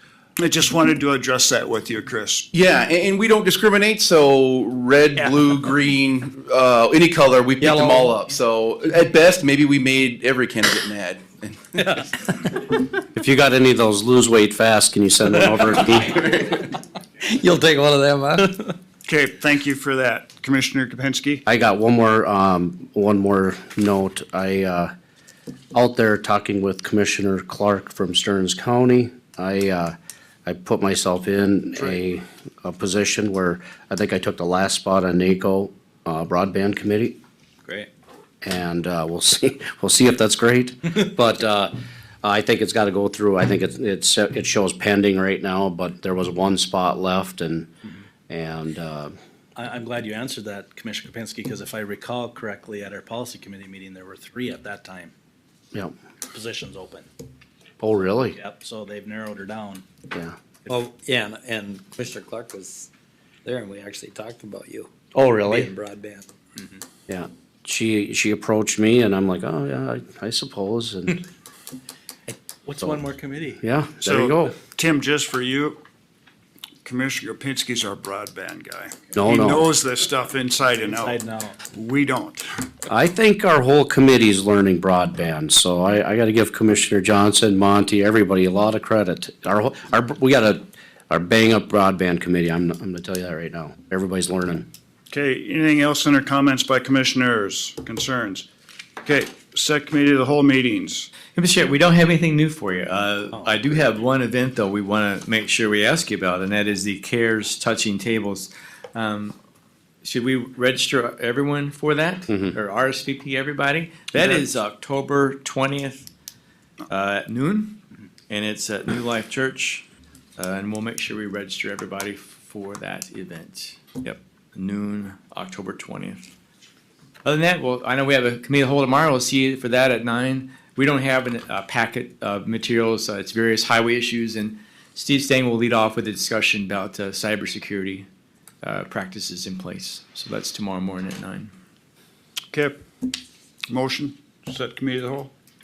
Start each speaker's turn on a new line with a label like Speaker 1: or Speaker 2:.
Speaker 1: I just wanted to address that with you, Chris.
Speaker 2: Yeah, and, and we don't discriminate, so red, blue, green, uh, any color, we picked them
Speaker 3: Yellow.
Speaker 2: all up. So at best, maybe we made every candidate mad.
Speaker 4: If you got any of those lose weight fast, can you send them over to me?
Speaker 3: you'll take one of them, huh?
Speaker 1: Okay, thank you for that, Commissioner Kapinski.
Speaker 4: I got one more, um, one more note. I, uh, out there talking with Commissioner Clark from Stearns County, I, uh, I put myself in a, a position where I think I took the last spot on NACO uh, broadband committee.
Speaker 5: Great.
Speaker 4: and uh, we'll see. We'll see if that's great. but uh, I think it's got to go through. I think it's it's it shows pending right now, but there was one spot left, and and uh,
Speaker 5: I, I'm glad you answered that, Commissioner Kapinski, because if I recall correctly, at our policy committee meeting, there were three at that time,
Speaker 4: yeah.
Speaker 5: positions open.
Speaker 4: Oh, really?
Speaker 5: Yep, so they've narrowed her down.
Speaker 4: Yeah.
Speaker 3: Well, yeah, and, and Commissioner Clark was there and we actually talked about you
Speaker 4: Oh,
Speaker 3: being
Speaker 4: really?
Speaker 3: broadband.
Speaker 4: Yeah. She she approached me, and I'm like, oh yeah, I, I suppose, and
Speaker 5: What's one more committee?
Speaker 4: yeah, there
Speaker 1: So,
Speaker 4: you go.
Speaker 1: Tim, just for you, Commissioner Kapinski's our broadband guy.
Speaker 4: No,
Speaker 1: He
Speaker 4: no.
Speaker 1: knows this stuff inside and
Speaker 5: I
Speaker 1: out.
Speaker 5: know.
Speaker 1: We don't.
Speaker 4: I think our whole committee is learning broadband, so I, I gotta give Commissioner Johnson, Monty, everybody a lot of credit. Our, whole- our, we got a, our bang-up broadband committee, I'm, I'm gonna tell you that right now. Everybody's learning.
Speaker 1: Okay, anything else in our comments by commissioners, concerns? Okay, set committee of the whole meetings.
Speaker 6: Hey, Mr. Chair, we don't have anything new for you. Uh, I do have one event, though, we want to make sure we ask you about, and that is the CARES Touching Tables. Um, Should we register everyone for that? Or RSVP everybody? That is October twentieth uh, at noon, and it's at New Life Church. uh, And we'll make sure we register everybody for that event. Yep, noon, October twentieth. Other than that, well, I know we have a committee of the whole tomorrow. We'll see you for that at nine. We don't have an- a packet of materials. Uh, It's various highway issues, and Steve Stang will lead off with a discussion about uh, cybersecurity uh, practices in place. So that's tomorrow morning at nine.
Speaker 1: Okay, motion, set committee of the whole,